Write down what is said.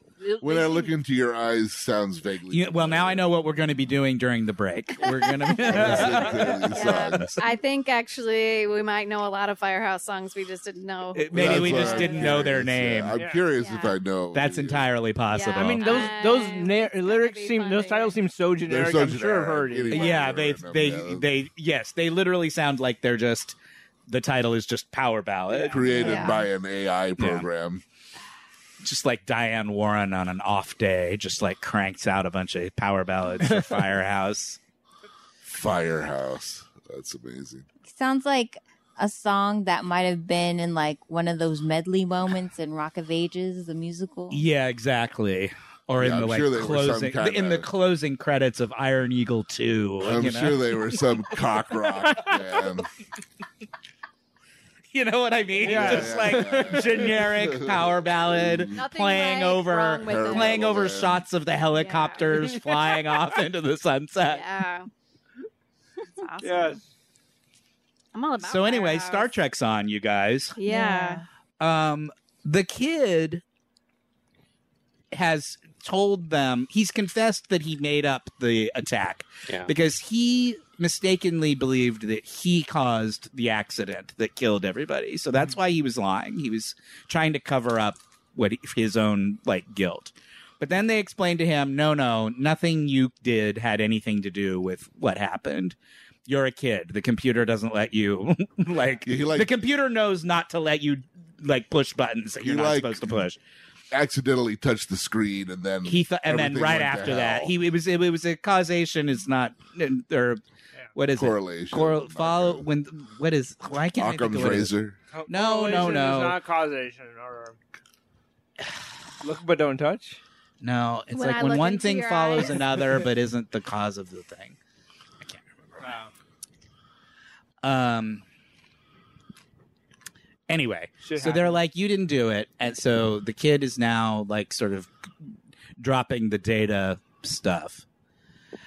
when I look into your eyes, sounds vaguely. You, well, now I know what we're going to be doing during the break. We're going to I think actually we might know a lot of Firehouse songs. We just didn't know. It- maybe That's we what just I'm didn't know their curious, yeah. name. I'm curious if I know. That's entirely possible. I mean, those those na- lyrics seem those titles seem so generic. so I'm sure I've generic. heard it. yeah, they they they yes, they literally sound like they're just the title is just power ballad created Yeah. by an AI program. Just like Diane Warren on an off day, just like cranks out a bunch of power ballads for Firehouse. Firehouse. That's amazing. Sounds like a song that might have been in like one of those medley moments in Rock of Ages, the musical. Yeah, exactly. Or Yeah, in the I'm like sure they were some closing kind in the of- closing credits of Iron Eagle Two. I'm you know? sure they were some cock rock band. You know what I mean? Yeah, yeah, Just like yeah, yeah. generic power ballad Nothing playing like over wrong with it. playing over Yeah. shots of the helicopters flying off into the sunset. Yeah. That's awesome. Yes. I'm all about So anyway, Firehouse. Star Trek's on, you guys. Yeah. Um the kid has told them he's confessed that he made up the attack Yeah. because he mistakenly believed that he caused the accident that killed everybody. So that's why he was lying. He was trying to cover up what he- his own like guilt. But then they explained to him, "No, no, nothing you did had anything to do with what happened." You're a kid. The computer doesn't let you like, he, like- the computer knows not to let you like push buttons that He, you're not like, supposed to push. Accidentally touched the screen, and then He th- and then mm, everything right went to after that, hell. he it was it, was a causation is not or what is Correlation, uh, it? Correlation. Follow when what is why can't I think Occam's of what it is? razor. No, no, Correlation no. Is not causation or look but don't touch. No, it's When like I when look one into thing your follows eyes. another but isn't the cause of the thing. Um. Anyway, Shit so they're happens. like, "You didn't do it," and so the kid is now like sort of dropping the data stuff.